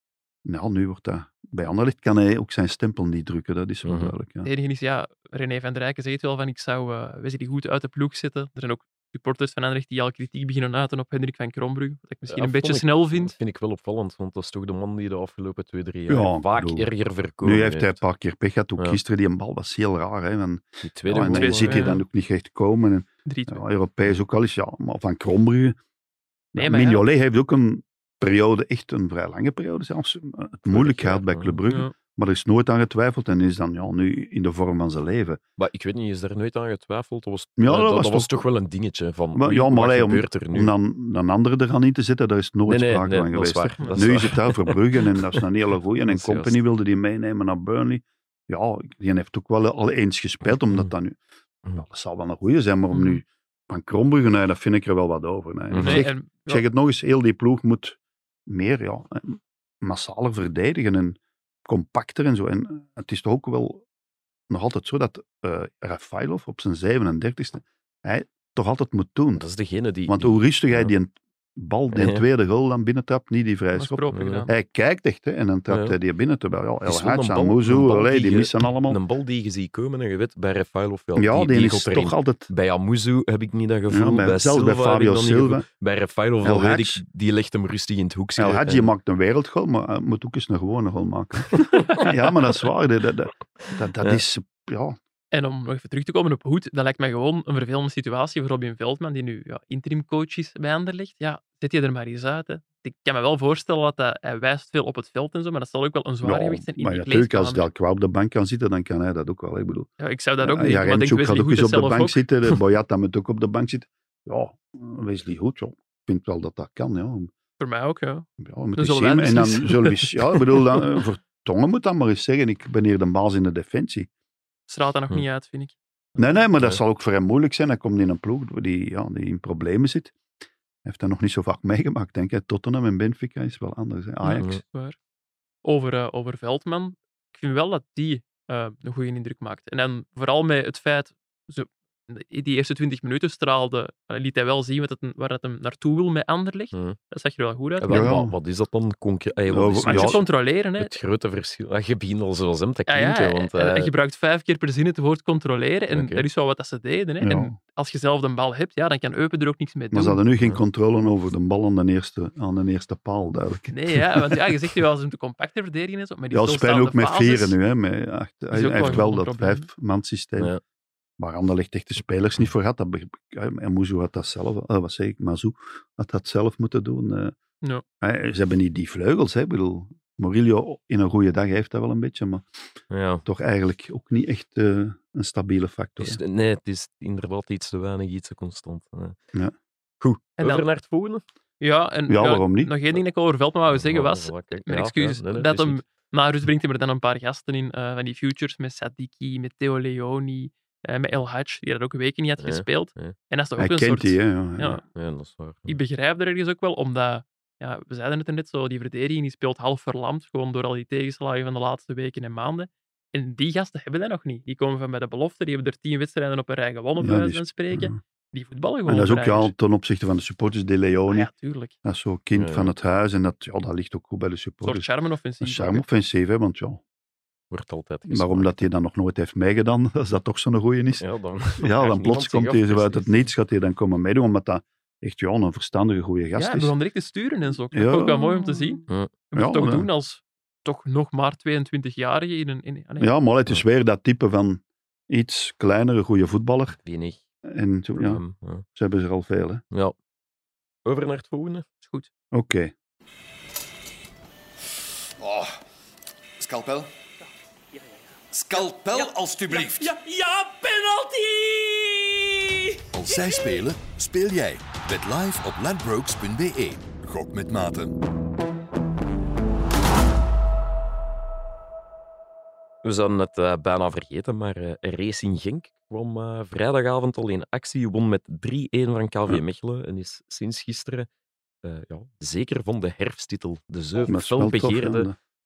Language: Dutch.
nou, nu wordt dat... Bij Anderlecht kan hij ook zijn stempel niet drukken, dat is wel Mhm. duidelijk. Ja. Het enige is, ja, René van der Rijken zegt wel van ik zou eh Wesley goed uit de ploeg zetten. Er zijn ook supporters van Anderlecht die al kritiek beginnen uiten op Hendrik van Krombrugge. Wat ik misschien Ja, een beetje vond ik- snel Dat vind. vind ik wel opvallend, want dat is toch de man die de afgelopen twee, drie Ja, jaar ik vaak bedoel, erger verkocht Nu heeft hij een paar keer pech gehad. Ook Ja. gisteren, die bal was heel raar. Hè, en, Die tweede ja, en goal, eh, Twee- dan ziet hij ja. dan ook niet echt komen. En, 3-2. ja, Europees ook al eens, ja. Maar van Krombrugge... Nee, Ja, maar ja. Mignolet heeft ook een periode, echt een vrij lange periode zelfs, eh, het moeilijk jaar, gehad bij ja. Club Brugge. Ja. Maar er is nooit aan getwijfeld en is dan ja, nu in de vorm van zijn leven. Maar ik weet niet, is daar nooit aan getwijfeld? Dat was, Ja, dat, dat was dat was toch- toch wel een dingetje van, Maar- oei, ja, maar wat hij om- gebeurt er nu? Om dan een andere er aan in te zetten, daar is nooit nee, nee, sprake nee, van dat is geweest. waar. dat nu waar. is het daar voor Brugge en dat is een hele goeie. En Dat is Company juist. wilde die meenemen naar Burnley. Ja, die heeft ook wel al eens gespeeld, omdat dat nu... Mhm. Ja, dat zal wel een goeie zijn, maar om Mhm. nu van Krombrugge, nee, dat vind ik er wel wat over. Nee. Mm. Nee, Ik Nee, zeg, en- Ik zeg het nog eens, heel die ploeg moet meer, ja, eh, massaler verdedigen en compacter en zo. En het is toch ook wel nog altijd zo dat eh Rafailov op zijn 37e, hij toch altijd moet doen. Dat is degene die... Want die- hoe rustig hij ja. die bal, die Ja. tweede goal dan binnentrapt, niet die vrije dat is schop. eh. proper Ja. gedaan. Hij kijkt echt hè, en dan trapt Ja. hij die binnen. Terwijl, ja, Het is El wel Hadj, een bal- een Amouzou, bal allee, die die je- missen allemaal. Een bal die je ziet komen en je weet, bij Rafailov wel, ja, die, die is gaat toch erin. altijd... Bij Amuzu heb ik niet dat gevoel, Ja, bij, bij zelfs Silva bij heb ik Fabio dat niet gevoel. Silva. Bij Rafailov wel El weet Hadj. ik, die legt hem rustig in het hoekje. El Hadji en- maakt een wereldgoal, maar hij moet ook eens een gewone goal maken. ja, maar dat is waar. Dat, dat, dat, dat, dat Ja. is... Ja, En om nog even terug te komen op Hoed, dat lijkt mij gewoon een vervelende situatie voor Robin Veldman, die nu ja, interimcoach is bij Anderlecht. Ja, zet je er maar eens uit. Hè. Ik kan me wel voorstellen dat hij, hij wijst veel op het veld en zo, maar dat zal ook wel een zwaar ja, gewicht zijn in maar die natuurlijk, als kleedkamer. Del Kwa op de bank kan zitten, dan kan hij dat ook wel. Ik bedoel, Ja, ik zou dat ook ja, denken, maar ik denk Remchuk Wesley gaat ook Hoed eens het op de zelf bank ook. zitten. De Boyata moet ook op de bank zitten. Ja, Wesley Hoed, joh. vind wel dat dat kan. Ja. Voor mij ook, ja. Ja, met Dan de zullen wij Siem en dan beslissen. zullen we... Ja, ik bedoel, dan, eh, Vertongen moet dat maar eens zeggen. Ik ben hier de baas in de defensie. Straalt dat nog Hm. niet uit, vind ik. Nee, nee, maar dat Eh. Ja. zal ook voor hem moeilijk zijn. Hij komt in een ploeg die, ja, die in problemen zit. Hij heeft dat nog niet zo vaak meegemaakt, denk ik. Tottenham en Benfica is wel anders. Hè. Ajax. Ja, waar. Over, eh, over Veldman. Ik vind wel dat die eh, een goede indruk maakt. En dan vooral met het feit, ze, die eerste 20 minuten straalde, eh, liet hij wel zien wat het, waar het hem naartoe wil met Anderlecht. Hm. Dat zag je er wel goed uit. En Maar wel, Ja. wat, wat is dat dan? Concre- Ey, wat Ja, is maar je nu ja, moet controleren, hè. het grote verschil? Ah, je begint al zoals hem, dat Ja, ja, klinkt. hè, want, en, eh, en je gebruikt vijf keer per zin het woord controleren. En Oké. dat is wel wat dat ze deden. Hè. Ja. En als je zelf de bal hebt, ja, dan kan Eupen er ook niks mee Maar doen. ze hadden nu geen Ja. controle over de bal aan de eerste, aan de eerste paal, duidelijk. Nee, ja, want ja, je zegt nu wel, ze moeten compacter verdedigen en zo. Maar die Ja, ze spelen ook met vieren vieren nu. Hè, met acht- hij ook hij heeft wel wel een dat probleem, hè. vijfmanssysteem. Ja. Maar Anderlecht echt de spelers niet voor gehad. Dat begrijp ik. en Moezo had dat zelf, eh, wat zeg ik, Mazou had dat zelf moeten doen. eh. Ja. Hè, ze hebben niet die vleugels, hè, ik bedoel. Murillo in een goede dag heeft dat wel een beetje, maar ja. toch eigenlijk ook niet echt eh, een stabiele factor. Het is, hè. Dus nee, het is inderdaad iets te weinig, iets te constant. eh. Ja. Goed, En en dan- over naar het volgende. Ja, en, Ja, waarom niet? Nog één ding dat ik over Veldman wou zeggen Ja, was, voilà, kijk, mijn ja, excuses, ja, nee, nee, dat is hem... goed. Maar Ruud brengt hem er dan een paar gasten in, eh, van die futures, met Sadiki, met Theo Leoni, eh, met El Hadj, die dat ook weken niet had Ja, gespeeld. ja. En dat is toch Hij ook een kent soort... die, hè. Ja, ja, Ja, dat is waar. ik begrijp er ergens ook wel, omdat, ja, we zeiden het er net zo, die verdediging die speelt half verlamd, gewoon door al die tegenslagen van de laatste weken en maanden. En die gasten hebben dat nog niet. Die komen van bij de belofte, die hebben er tien wedstrijden op een rij gewonnen, bij Ja, die wijze van is- spreken. ja. Die voetballen gewoon. En dat is op ook een ja, rij. ten opzichte van de supporters, De Ah Leone. Ja, tuurlijk. Een Dat is zo'n kind Ja, ja. van het huis en dat, ja, dat ligt ook goed bij de soort supporters. Een charme-offensief. charme-offensief, hè, want ja, Wordt altijd maar gesproken. omdat hij dat nog nooit heeft meegedaan, als dat toch zo'n goeie is, Ja, dan, Ja, dan niemand plots zich komt af, hij zo uit het precies. niets, gaat hij dan komen meedoen, omdat dat echt ja, een verstandige, goede Ja, gast hij is. begon direct te sturen en zo. Dat is Ja. ook wel mooi om te zien. Ja. Je moet het Ja, toch maar- doen als toch nog maar 22-jarige in een... In, ah, nee. Ja, maar het is weer dat type van iets kleinere, goede voetballer. Weinig. En zo, ja, probleem, ehm, Ja. ze hebben er al veel, hè. Oké. Ja. Over naar het volgende. is goed. Oh, scalpel. Scalpel, alstublieft. Ja, ja, penalty! Als zij spelen, speel jij. Bet live op ladbrokes.be. Gok met maten. We zouden het eh, bijna vergeten, maar eh, Racing Genk kwam eh, vrijdagavond al in actie. Won met 3-1 van KV Ja. Mechelen en is sinds gisteren eh, ja, zeker van de herfsttitel. De Dat zeven is wel eh, tof, felbegeerde ja.